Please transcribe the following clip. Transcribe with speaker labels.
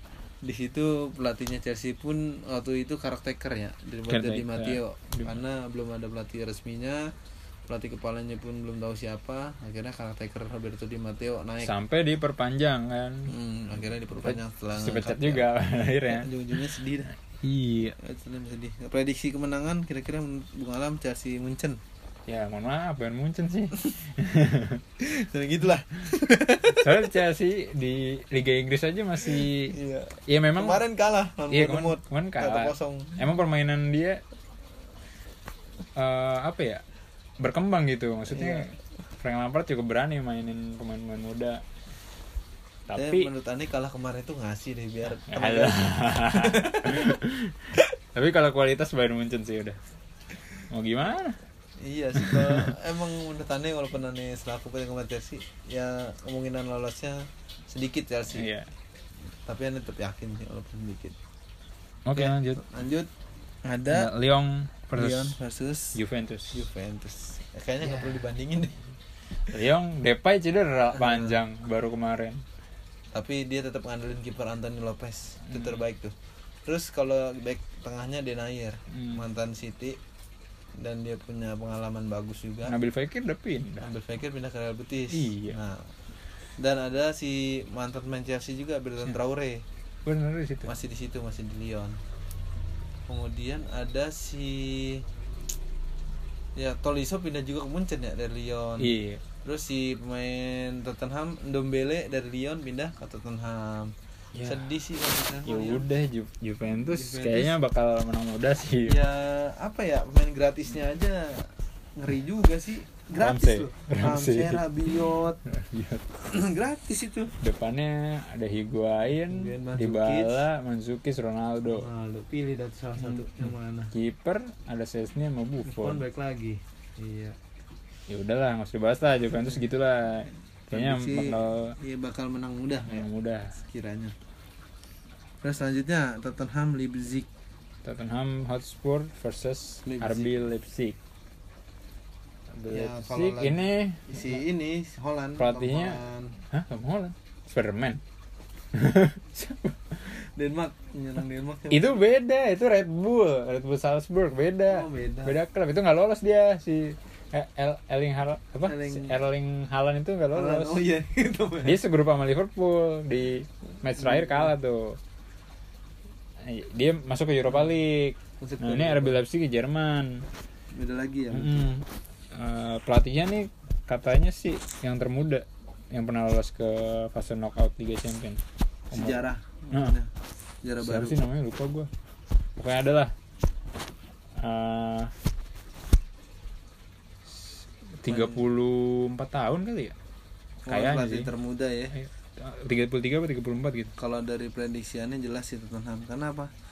Speaker 1: di situ pelatihnya Chelsea pun waktu itu karakter ya daripada
Speaker 2: Caretaker.
Speaker 1: di Matteo.
Speaker 2: Di-
Speaker 1: karena belum ada pelatih resminya pelatih kepalanya pun belum tahu siapa. Akhirnya karakter Roberto Di Matteo naik.
Speaker 2: Sampai diperpanjang kan?
Speaker 1: Hmm, akhirnya diperpanjang setelah
Speaker 2: dipecat juga
Speaker 1: ya.
Speaker 2: akhirnya.
Speaker 1: Ujung-ujungnya sedih dah.
Speaker 2: Iya.
Speaker 1: Sedih sedih. Prediksi kemenangan kira-kira menurut Bung Alam Chelsea Munchen
Speaker 2: ya mohon maaf Bayern Munchen sih.
Speaker 1: Dan gitulah.
Speaker 2: Soalnya Chelsea di Liga Inggris aja masih
Speaker 1: iya.
Speaker 2: Ya memang
Speaker 1: kemarin kalah lawan
Speaker 2: iya kemarin, kalah.
Speaker 1: kosong.
Speaker 2: Emang permainan dia eh apa ya berkembang gitu. Maksudnya Frank Lampard cukup berani mainin pemain-pemain muda.
Speaker 1: Tapi
Speaker 2: tapi
Speaker 1: menurut Ane kalah kemarin tuh ngasih deh biar
Speaker 2: tapi kalau kualitas Bayern Munchen sih udah. Mau gimana
Speaker 1: Iya sih kalau emang menurut Ane walaupun Ane selaku penggemar Chelsea ya kemungkinan lolosnya sedikit Chelsea.
Speaker 2: iya
Speaker 1: Tapi Ane tetap yakin sih walaupun sedikit.
Speaker 2: oke lanjut
Speaker 1: Lanjut ada
Speaker 2: Nah, Lyon versus
Speaker 1: Lyon versus
Speaker 2: Juventus
Speaker 1: Juventus. Ya, kayaknya nggak perlu dibandingin deh.
Speaker 2: Lyon Depay cedera panjang baru kemarin
Speaker 1: Tapi dia tetap ngandelin kiper Anthony Lopez. Itu
Speaker 2: Hmm.
Speaker 1: terbaik tuh. Terus kalau back tengahnya Denayer,
Speaker 2: Hmm.
Speaker 1: mantan City dan dia punya pengalaman bagus juga.
Speaker 2: Nabil Fekir udah pindah
Speaker 1: Ambil Fekir pindah ke Real Betis.
Speaker 2: Iya.
Speaker 1: Nah, dan ada si mantan main Chelsea juga Bertrand Traore
Speaker 2: bener di situ
Speaker 1: masih di situ masih di Lyon. Kemudian ada si ya Tolisso pindah juga ke Munchen ya dari Lyon.
Speaker 2: iya
Speaker 1: Terus si pemain Tottenham Ndombele dari Lyon pindah ke Tottenham.
Speaker 2: Ya.
Speaker 1: Sedih sih
Speaker 2: ya
Speaker 1: Lyon.
Speaker 2: udah Ju- Juventus,
Speaker 1: Juventus.
Speaker 2: kayaknya bakal menang muda sih
Speaker 1: Ya apa ya pemain gratisnya aja ngeri juga sih. Gratis
Speaker 2: Ramsey.
Speaker 1: loh.
Speaker 2: Ramsey.
Speaker 1: Ramsey, Rabiot. Gratis itu.
Speaker 2: depannya ada Higuain. Dybala, Mandzukic, Ronaldo.
Speaker 1: Ronaldo pilih dari salah satu yang mana?
Speaker 2: Kiper ada Sesni sama
Speaker 1: Buffon
Speaker 2: Buffon.
Speaker 1: baik lagi. Iya.
Speaker 2: Ya udahlah, nggak usah dibahas lah Juventus gitulah. Kayaknya
Speaker 1: Prediksi,
Speaker 2: bakal
Speaker 1: iya bakal menang mudah
Speaker 2: yang mudah.
Speaker 1: kiranya. Terus selanjutnya Tottenham Leipzig.
Speaker 2: Tottenham Hotspur versus
Speaker 1: Leipzig.
Speaker 2: RB Leipzig.
Speaker 1: Ya,
Speaker 2: Leipzig ini
Speaker 1: Si ini si Holland.
Speaker 2: Pelatihnya-. Hah, Tom Holland? Spiderman.
Speaker 1: Denmark menyerang Denmark. siapa?
Speaker 2: itu beda, itu Red Bull, Red Bull Salzburg beda.
Speaker 1: Oh, beda.
Speaker 2: Beda klub itu nggak lolos dia si eh, El Erling Haaland apa?
Speaker 1: Erling-
Speaker 2: Haaland itu nggak
Speaker 1: Holland.
Speaker 2: lolos.
Speaker 1: Oh iya itu.
Speaker 2: Dia segrup sama Liverpool di match terakhir kalah tuh. Dia masuk ke Europa League.
Speaker 1: Masuk
Speaker 2: Nah,
Speaker 1: ke
Speaker 2: ini. RB Leipzig di Jerman.
Speaker 1: Beda lagi ya.
Speaker 2: Eh, pelatihnya nih katanya sih yang termuda yang pernah lolos ke fase knockout Liga Champions. Umur-
Speaker 1: Sejarah.
Speaker 2: Nah.
Speaker 1: Sejarah
Speaker 2: Siapa
Speaker 1: baru.
Speaker 2: sih namanya lupa gue. Pokoknya ada lah. Eh, 34 tahun kali ya?
Speaker 1: Oh,
Speaker 2: Kayaknya sih.
Speaker 1: termuda ya.
Speaker 2: Eh, 33 apa 34 gitu.
Speaker 1: Kalau dari prediksiannya jelas sih Tottenham. Karena apa?